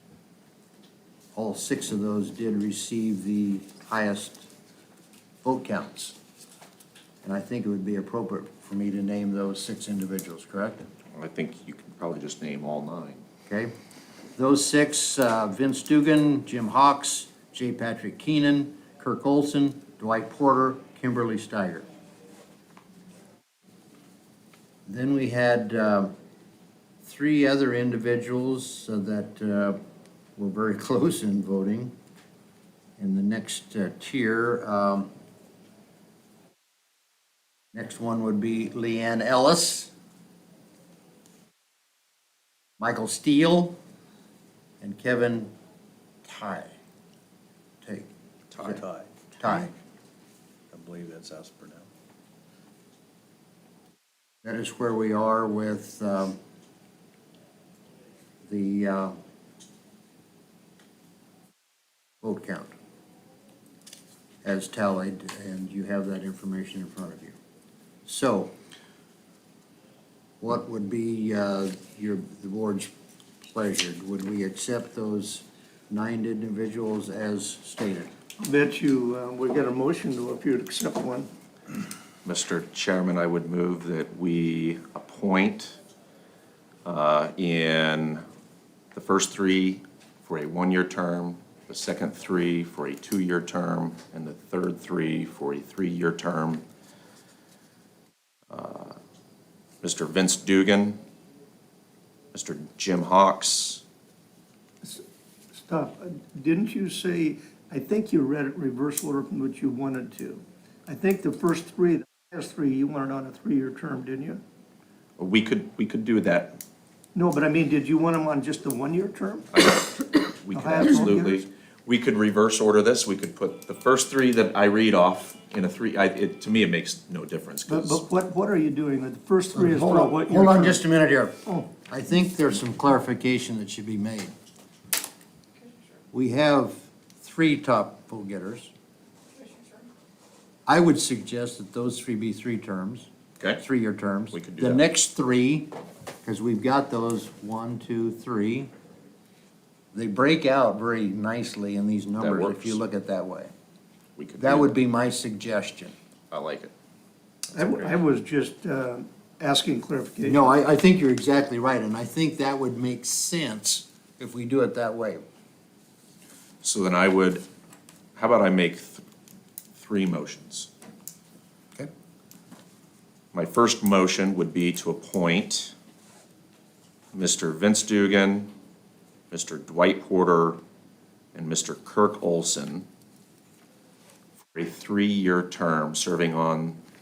All six of those did receive the highest vote counts. And I think it would be appropriate for me to name those six individuals, correct? I think you could probably just name all nine. Okay? Those six, uh, Vince Dugan, Jim Hawks, J. Patrick Keenan, Kirk Olson, Dwight Porter, Kimberly Steiger. Then we had uh, three other individuals uh, that uh, were very close in voting in the next uh, tier. um, Next one would be Leanne Ellis, Michael Steele, and Kevin Ty. Take, Tie. Tie. Ty. I believe that's how it's pronounced. That is where we are with um, the uh, vote count as tallied, and you have that information in front of you. So what would be uh, your, the board's pleasure? Would we accept those nine individuals as stated? Bet you, uh, we got a motion to if you'd accept one. Mr. Chairman, I would move that we appoint uh, in the first three for a one-year term, the second three for a two-year term, and the third three for a three-year term. Uh, Mr. Vince Dugan, Mr. Jim Hawks, Stop. Uh, Didn't you say, I think you read it reverse order from what you wanted to. I think the first three, the last three, you wanted on a three-year term, didn't you? we could, we could do that. No, but I mean, did you want them on just a one-year term? We The could highest vote absolutely, getters? we could reverse order this, we could put the first three that I read off in a three, I, it, to me, it makes no difference, But, because but what, what are you doing? The first three is Hold for on, what year? hold on term? just a minute here. Oh. I think there's some clarification that should be made. We have three top vote getters. I would suggest that those three be three terms. Okay. Three-year terms. We could do The that. next three, because we've got those, one, two, three, they break out very nicely in these numbers if you look works. at that way. we could. That do would be my suggestion. I like it. I, w- I was just, uh, asking clarification. No, I, I think you're exactly right, and I think that would make sense if we do it that way. So then I would, how about I make th- three motions? Okay. My first motion would be to appoint Mr. Vince Dugan, Mr. Dwight Porter, and Mr. Kirk Olson for a three-year term serving on